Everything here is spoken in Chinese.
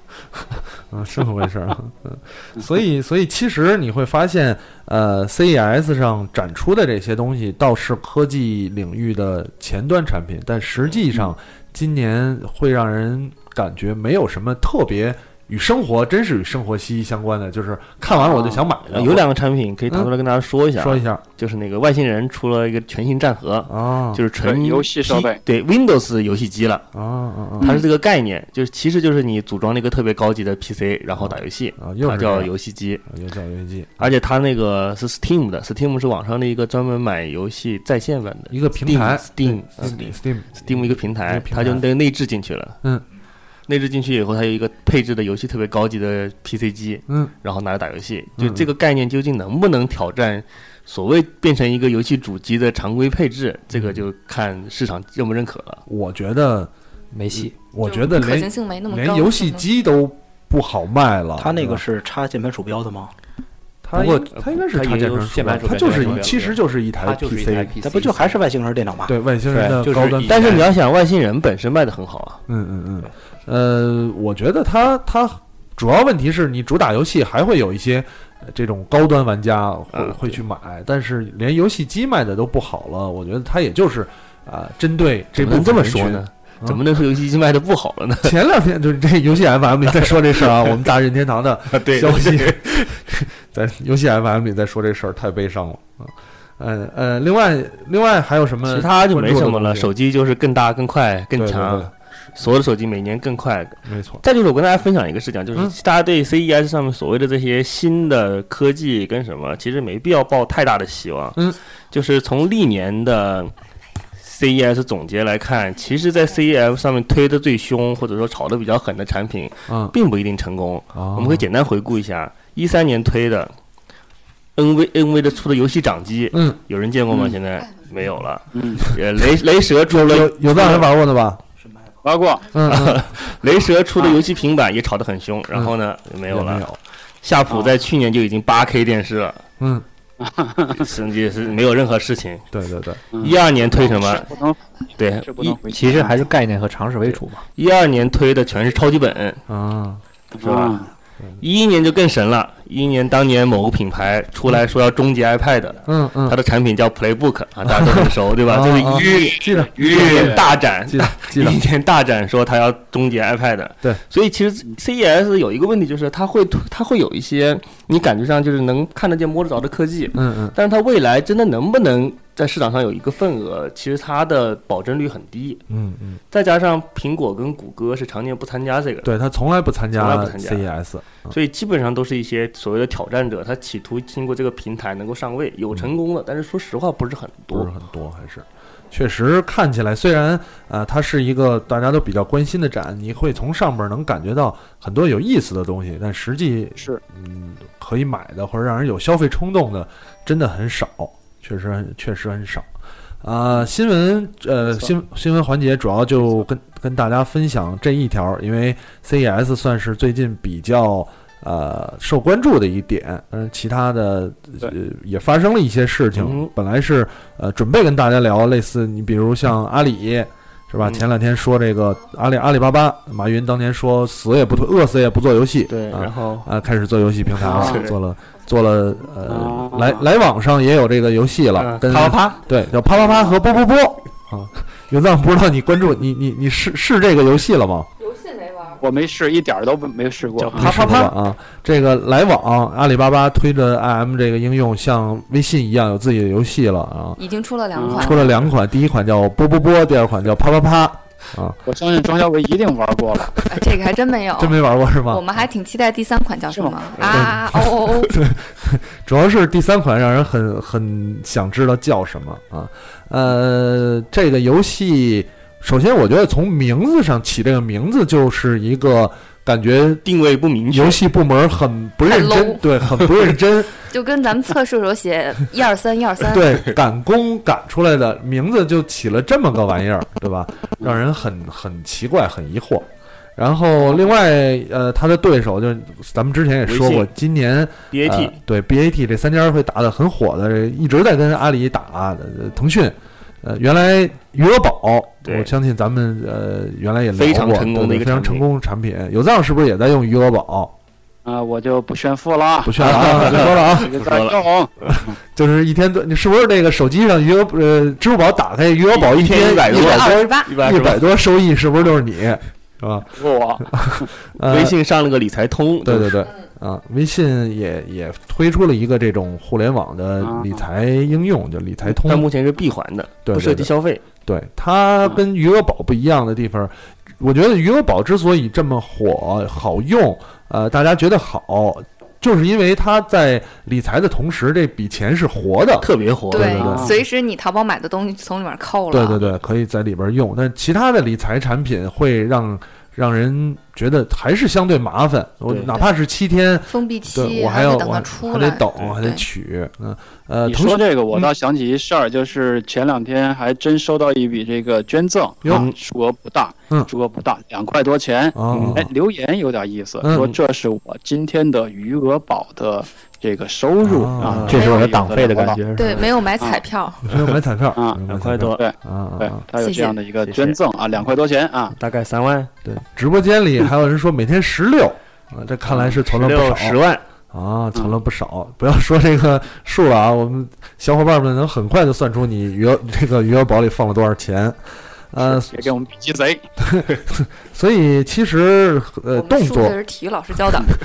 啊，是么回事儿啊。嗯，所以，所以其实你会发现，呃，CES 上展出的这些东西倒是科技领域的前端产品，但实际上嗯今年会让人感觉没有什么特别与生活，真是与生活息息相关的，就是看完我就想买的。哦有两个产品可以拿出来跟大家说一下啊，嗯说一下就是那个外星人出了一个全新战盒，啊，就是纯对游戏设备，对 Windows 游戏机了。啊啊它是这个概念，就是其实就是你组装了一个特别高级的 PC，然后打游戏，啊，又它是这叫样游戏机。啊又叫游戏机，而且它那个是 Steam 的，Steam 是网上的一个专门买游戏在线版的一个平台呃 Steam- Steam- Steam Steam 一个平一个台，平它台就那内置进去了。嗯，内置进去以后，它有一个配置的游戏特别高级的 PC 机，嗯，然后拿来打游戏。嗯就这个概念究竟能不能挑战所谓变成一个游戏主机的常规配置，这嗯个就看市场认不认可了。我觉得，没戏。 我觉得可连行性没那么高，连游戏机都不好卖了。嗯它那对吧个是插键盘鼠标的吗？它它不过应它应该是插它也键有盘键盘鼠它标就是键盘一鼠其标实就是一台它就是一台 PC， PC，它不就还是外星人电 脑吗？对外星人的对，高端但是你要想，外星人本身卖的很好啊，嗯嗯嗯，呃，我觉得它它主要问题是你主打游戏还会有一些呃这种高端玩家会、嗯会去买，但是连游戏机卖的都不好了，我觉得它也就是啊、针对这怎部么能分这么人群说呢？？嗯怎么能说游戏机卖的不好了 呢？前两天就是这游戏 FM 里在说这事 儿啊，我们大任天堂的消息， 在游戏 FM 里在说这事儿太悲伤了啊。呃呃，另外另外还有什么其他就没什么关注的东了，西手机就是更大、更快、更强，呃啊对对所有的手机每年更快。对没错，再就是我跟大家分享一个事情，就嗯是大家对 CES 上面所谓的这些新的科技跟什么，其实没必要抱太大的希望。嗯，就是从历年的 CES 总结来看，其实，在 CES 上面推的最凶或者说炒的比较狠的产品，嗯，并不一定成功。我我们可以简单回顾一下，一三年推的 NV NV 的出的游戏掌机，嗯，有人见过吗？嗯现在没有了。嗯，呃，雷雷蛇出了有有大人玩过的吧？包括嗯，嗯雷蛇出的游戏平板也炒得很凶，然后呢，没没有啊嗯没了。有，啊夏普在去年就已经八 K 电视了，嗯，甚至是没有任何事情。对对对，嗯一二年 推什么？呃不能对哦是，不能一回去其实还是概念和常识为主嘛。一二年推的全是超级本，啊，是吧？嗯一一年就更神了。一一年当年某个品牌出来说要终结 iPad，嗯嗯它，的产品叫 Playbook 啊，大家都很熟，对吧？啊就是啊嗯一记得一年大展，记得记得一，年大展说他要终结 iPad，嗯对，所以其实 CES 有一个问题就是它会它会有一些你感觉上就是能看得见摸得着的科技，嗯嗯但是它未来真的能不能在市场上有一个份额，其实它的保真率很低。嗯嗯，再加上苹果跟谷歌是常年不参加这个的，对他从来不参从加 E 来不参加 CES，所以基本上都是一些所谓的挑战者，他企图经过这个平台能够上位，有成功的，但是说实话不是很不多是。很多，还是确实看起来，虽然呃，它是一个大家都比较关心的展，你会从上面能感觉到很多有意思的东西，但实际是嗯可以买的或者让人有消费冲动的，真的很少，确实很确实很少。啊、新闻呃，新新闻环节主要就跟跟大家分享这一条，因为 CES 算是最近比较呃受关注的一点，但是其他的呃也发生了一些事情。嗯本来是呃准备跟大家聊类似你比如像阿里是吧？嗯前两天说这个阿里阿里巴巴，马云当年说死也不推，饿死也不做游戏，对，啊然后啊，开始做游戏平台了啊，做了做了呃啊，来来往上也有这个游戏了，嗯跟啪啪啪，对叫啪啪啪和波波波啊。云藏不知道你关注你你你是是这个游戏了吗？游戏没玩儿，我没试，一点儿都不没试过叫。你试过了啊！这个来往，阿里巴巴推着 IM 这个应用，像微信一样有自己的游戏了啊。已经出了两款出了两款，第一款叫波波波，第二款叫啪啪啪，我相信庄小伟一定玩过了。哎这个还真没有。 真没玩过是我吗？们还挺期待第三款叫什么是啊啊？哦哦 哦，主要是第三款让人很很想知道叫什么啊。呃，这个游戏，首先我觉得从名字上起这个名字就是一个感觉定位不明确游，戏部门很不认太真， low 对，很不认真， 就跟咱们测射手写一二三一二三，对，赶工赶出来的名字就起了这么个玩意儿，对吧？让人很很奇怪，很疑惑。然后，另外，呃，他的对手就是咱们之前也说微过信，今年 BAT 呃对 BAT 这三家会打得很火的，这一直在跟阿里打，呃腾讯，呃，原来余额宝，对我相信咱们呃原来也聊非常过，成功的对对一个非常产品成功的产品。有藏是不是也在用余额宝？啊，我就不炫富了啊，不炫了 啊，不说了啊，这个不在说了用。就是一天多，你是不是那个手机上余额呃支付宝打开余额宝一天天100一多百100二十八，一般一是吧百？多收益是不是就是你？是吧？ 我啊呃微信上了个理财通，对就对是对，啊，微信也也推出了一个这种互联网的理财应用，叫理财通但。目前是闭环的，对啊不对涉及对，消费。对它跟余额宝不一样的地方，我觉得余额宝之所以这么火、好用，呃，大家觉得好，就是因为它在理财的同时，这笔钱是活的，特别火，对对随时你淘宝买的东西从里面扣对了，对对，可以在里边用。但是其他的理财产品会让让人觉得还是相对麻烦。我对哪怕是七天，封闭期，对我还要得我等它还出还来，得等，我还得对取。嗯呃，你腾说讯这个，嗯我倒想起一事儿，就是前两天还真收到一笔这个捐赠，哟啊数额不大，嗯数额不大，两块多钱。啊哎，留言有点意思，嗯说这是我今天的余额宝的这个收入啊啊，这是我的党费的感觉。觉。对，没有买彩票，哦没有买彩票，啊没有买两彩块票多，啊啊对啊！，他有谢谢这样的一个谢谢捐赠啊，两块多钱嗯啊，大概三万，对，直播间里还有人说每天十六，啊，这看来是存了不六少，十万，啊，存了不少。不要说这个数了啊，我们小伙伴们能很快的算出你余额这个余额宝里放了多少钱。呃，别给我们笔记贼。所以其实呃我们动数学作是体育老师教的，